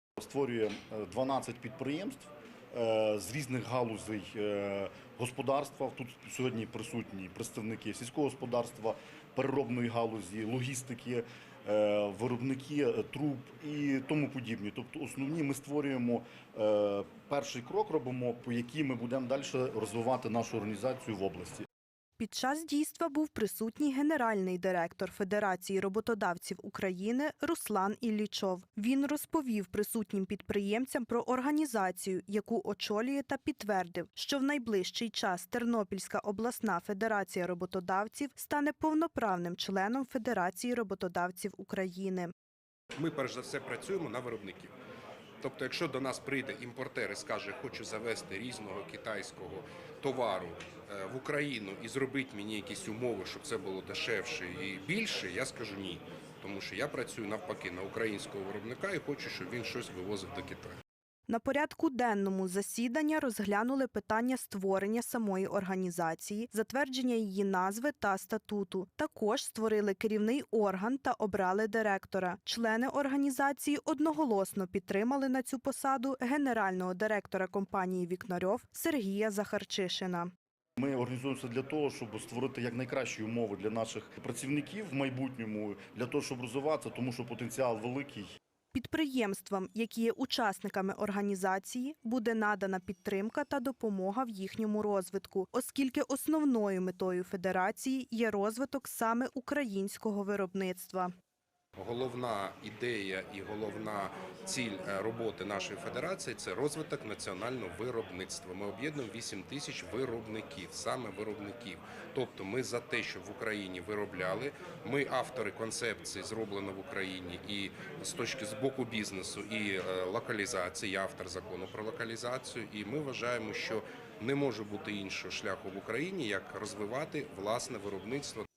Створює е, 12 підприємств е, з різних галузей е, господарства. Тут сьогодні присутні представники сільського господарства, переробної галузі, логістики, е, виробники е, труб і тому подібні. Тобто, основні ми створюємо е, перший крок, робимо, по якій ми будемо далі розвивати нашу організацію в області. Під час дійства був присутній генеральний директор Федерації роботодавців України Руслан Іллічов. Він розповів присутнім підприємцям про організацію, яку очолює та підтвердив, що в найближчий час Тернопільська обласна федерація роботодавців стане повноправним членом Федерації роботодавців України. Ми перш за все працюємо на виробників. Тобто, якщо до нас прийде імпортер і скаже, хочу завести різного китайського товару е, в Україну і зробити мені якісь умови, щоб це було дешевше і більше, я скажу ні. Тому що я працюю навпаки на українського виробника і хочу, щоб він щось вивозив до Китаю. На порядку денному засідання розглянули питання створення самої організації, затвердження її назви та статуту. Також створили керівний орган та обрали директора. Члени організації одноголосно підтримали на цю посаду генерального директора компанії Вікнарьов Сергія Захарчишина. Ми організуємося для того, щоб створити якнайкращі умови для наших працівників в майбутньому, для того, щоб розвиватися, тому що потенціал великий. Підприємствам, які є учасниками організації, буде надана підтримка та допомога в їхньому розвитку, оскільки основною метою федерації є розвиток саме українського виробництва. Головна ідея і головна ціль е, роботи нашої федерації це розвиток національного виробництва. Ми об'єднуємо 8 тисяч виробників, саме виробників. Тобто, ми за те, щоб в Україні виробляли. Ми автори концепції зроблено в Україні і з точки з боку бізнесу, і е, локалізації, я автор закону про локалізацію. І ми вважаємо, що не може бути іншого шляху в Україні, як розвивати власне виробництво.